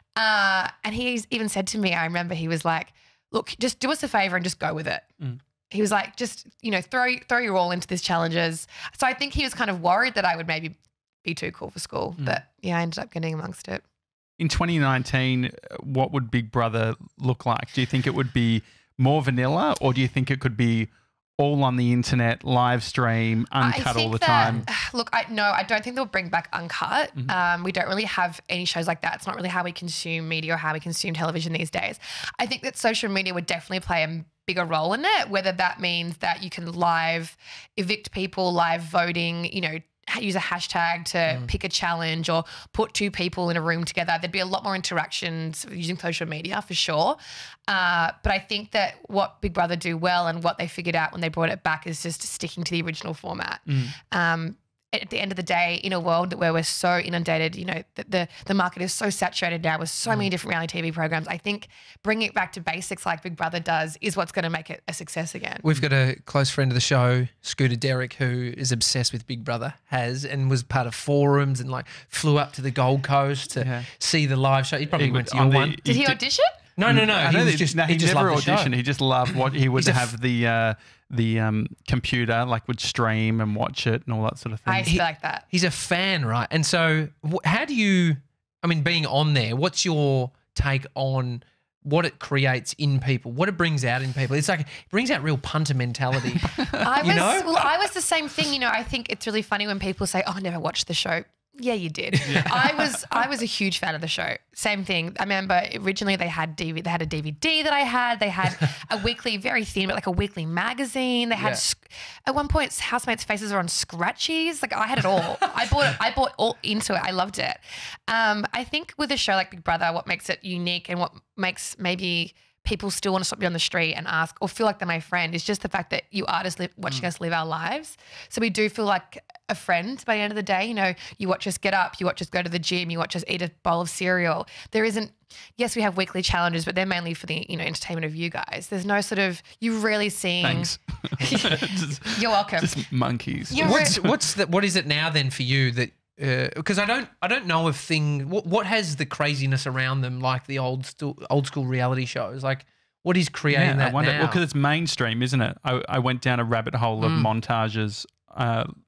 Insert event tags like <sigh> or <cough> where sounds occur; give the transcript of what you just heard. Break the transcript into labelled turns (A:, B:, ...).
A: Uh, and he even said to me, I remember he was like, "Look, just do us a favor and just go with it." Mm. he was like, just you know, throw throw your all into these challenges. So I think he was kind of worried that I would maybe be too cool for school, mm. but yeah, I ended up getting amongst it.
B: In 2019, uh, what would Big Brother look like? Do you think it would be more vanilla, or do you think it could be all on the internet, live stream, uncut all the time? <sighs>
A: Look, I no, I don't think they'll bring back uncut.
B: Mm-hmm.
A: Um, we don't really have any shows like that. It's not really how we consume media or how we consume television these days. I think that social media would definitely play a bigger role in it. Whether that means that you can live evict people, live voting, you know. Use a hashtag to
B: Mm.
A: pick a challenge or put two people in a room together. There'd be a lot more interactions using social media for sure. Uh, but I think that what Big Brother do well and what they figured out when they brought it back is just sticking to the original format.
B: Mm.
A: Um, at the end of the day, in a world that where we're so inundated, you know, the the, the market is so saturated now with so
B: Mm.
A: many different reality TV programs. I think bringing it back to basics like Big Brother does is what's going to make it a success again.
C: We've got a close friend of the show, Scooter Derrick, who is obsessed with Big Brother, has and was part of forums and like flew up to the Gold Coast to
B: Yeah.
C: see the live show. He probably
B: He
C: went
B: would-
C: to your
B: on the-
C: one.
A: Did he audition?
C: No, no, no.
B: I
C: He
B: know
C: was just
B: no,
C: he, just
B: never
C: loved the show.
B: auditioned. He just loved what he would
C: He's a f-
B: have the uh, the um, computer like would stream and watch it and all that sort of thing.
A: I used to like that.
C: He's a fan, right? And so, wh- how do you? I mean, being on there, what's your take on what it creates in people? What it brings out in people? It's like it brings out real punter mentality. <laughs>
A: I
C: You
A: was
C: know?
A: well, I was the same thing. You know, I think it's really funny when people say, "Oh, I never watched the show." Yeah, you did. <laughs> I was I was a huge fan of the show. Same thing. I remember originally they had DV, they had a DVD that I had. They had <laughs> a weekly, very thin, but like a weekly magazine. They had
C: Yeah.
A: sc- at one point housemates' faces were on scratchies. Like I had it all. I bought it. I bought all into it. I loved it. Um, I think with a show like Big Brother, what makes it unique and what makes maybe people still want to stop you on the street and ask or feel like they're my friend is just the fact that you are just li- watching mm. us live our lives. So we do feel like a friend by the end of the day. You know, you watch us get up, you watch us go to the gym, you watch us eat a bowl of cereal. There isn't, yes, we have weekly challenges, but they're mainly for the, you know, entertainment of you guys. There's no sort of, you really seeing.
B: Thanks. just, <laughs>
A: You're welcome.
B: just monkeys.
A: You're
C: what's what's the, what is it now then for you that because I don't I don't know if thing what what has the craziness around them like the old stu- old school reality shows like what is creating
B: Yeah,
C: that
B: I wonder.
C: now?
B: Well, because it's mainstream, isn't it? I, I went down a rabbit hole of
C: Mm.
B: montages uh,